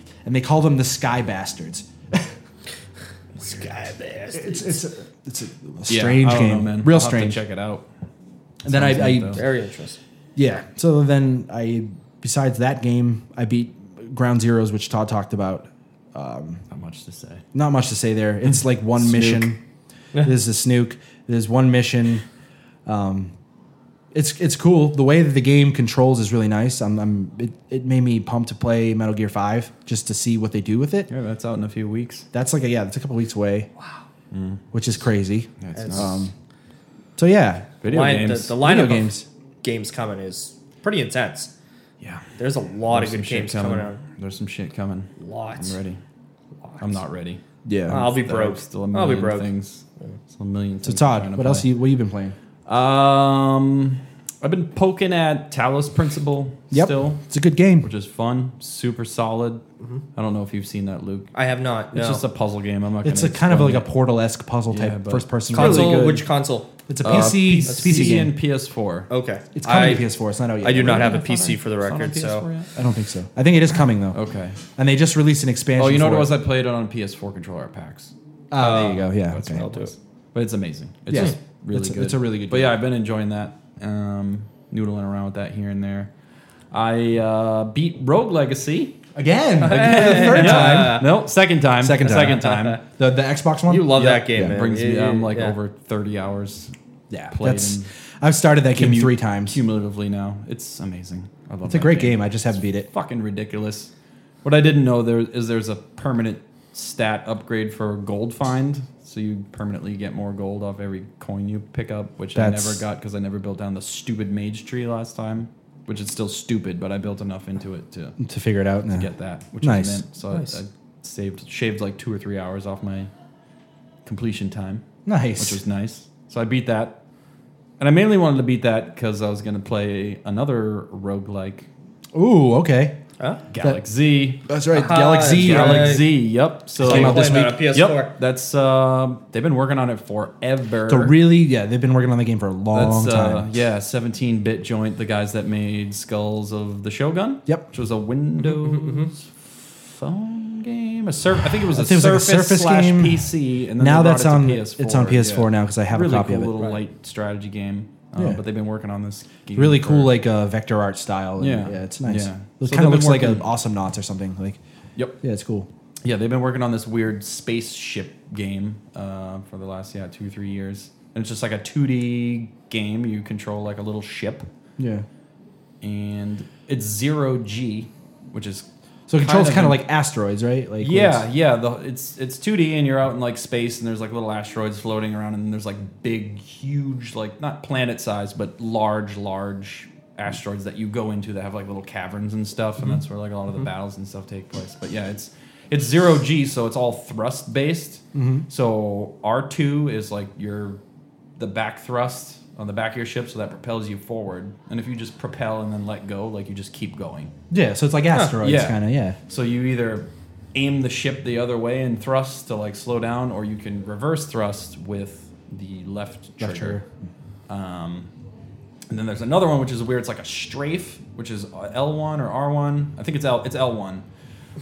and they call them the Sky Bastards. Sky best. It's it's a, it's a Yeah, strange I don't game, know, man. real I'll have to strange. check it out. And then I, Sounds neat, I though. Very interesting. Yeah. So then I, besides that game, I beat Ground Zeroes, which Todd talked about. Not much to say. Not much to say there. It's like one mission. There's a snook. There's one mission. Um, it's it's cool. The way that the game controls is really nice. I'm, I'm it, it made me pumped to play Metal Gear Five just to see what they do with it. Yeah, that's out in a few weeks. That's like a, yeah, that's a couple weeks away. Wow. Mm. Which is crazy. It's- Um, so yeah, Video Line- games. The, the lineup of games. games. coming is pretty intense. yeah. There's a lot of good games coming. out. There's some shit coming. Lots. I'm ready. Lots. I'm not ready. yeah. I'll be There are broke. Still a I'll million be broke. things. Still a million. so Todd, what else you what you been playing? you? Um, I've been poking at Talos Principle Yep. still, It's a good game. which is fun. Super solid. Mm-hmm. I don't know if you've seen that, Luke. I have not. No. It's just a puzzle game. I'm not. It's a gonna kind of explain like a it. portal esque puzzle Yeah, type but first person. console. which console? It's a Uh, PC, it's a PC, game. and PS4. Okay. It's coming I, to PS4. It's not out yet. I do not have a I thought I- PC for the it's not on record, PS4 so yet? I don't think so. I think it is coming though. Okay. And they just released an expansion. Oh, you know what it was? Um, Like, I played it on PS4 controller at PAX. oh, there you go. Yeah. That's okay. what I'll do it. But it's amazing. It's Yeah. just really It's a- good. it's a really good But game. yeah, I've been enjoying that. Um, noodling around with that here and there. I uh, beat Rogue Legacy. Again, again, the third time. Uh, No, second time. Second time. Second time. The the Xbox one. You love Yep. that game, Yeah, man. Brings me. Yeah, I'm like yeah. over 30 hours yeah. played That's. and- I've started that game Cumu- three times. cumulatively now. It's amazing. I love It's a that great game. I just haven't beat it. Fucking ridiculous. What I didn't know there is there's a permanent stat upgrade for gold find, so you permanently get more gold off every coin you pick up, which That's- I never got because I never built down the stupid mage tree last time, which is still stupid, but I built enough into it to To figure it out. no. get that, which Nice. I meant. So Nice. I, I saved shaved like two or three hours off my completion time which Nice. was nice. So I beat that. And I mainly wanted to beat that because I was going to play another roguelike, Ooh. Okay. Huh? Galaxy. That's right. Aha, Galaxy. yeah. Galaxy, yep. So Came out this Playing week. that on PS4. Yep, that's uh, they've been working on it forever. So really, yeah, they've been working on the game for a long that's uh, time. yeah, 17-bit joint, the guys that made Skulls of the Shogun. Yep. which was a Windows Mm-hmm, phone game. A sur- I think it was a I think it was like a Surface, Surface slash game. PC. And then Now they brought that's it to on- PS4. it's on PS4 now 'cause I have a really copy cool of it. Little Right. light strategy game. Uh, Yeah. But they've been working on this. game Really for- cool, like uh, vector art style. and, Yeah. yeah. it's nice. It Yeah. So kind they've of looks been like an working- awesome knots or something. Like, Yep. yeah, it's cool. Yeah, they've been working on this weird spaceship game uh, for the last yeah two three years, and it's just like a two D game. You control like a little ship, Yeah. and it's zero G, which is So it controls kind an- of like asteroids, right? Like yeah it's- yeah. The, it's it's two D, and you're out in like space, and there's like little asteroids floating around, and there's like big, huge, like not planet size, but large, large asteroids that you go into that have like little caverns and stuff, Mm-hmm. and that's where like a lot of the battles and stuff take place. But yeah, it's it's zero G, so it's all thrust based. Mm-hmm. So R two is like your the back thrust on the back of your ship, so that propels you forward. And if you just propel and then let go, like you just keep going. yeah. So it's like asteroids, yeah. kind of yeah. So you either aim the ship the other way and thrust to like slow down, or you can reverse thrust with the left trigger. trigger. Um, And then there's another one which is weird. It's like a strafe, which is L1 or R1. I think it's L. It's L1.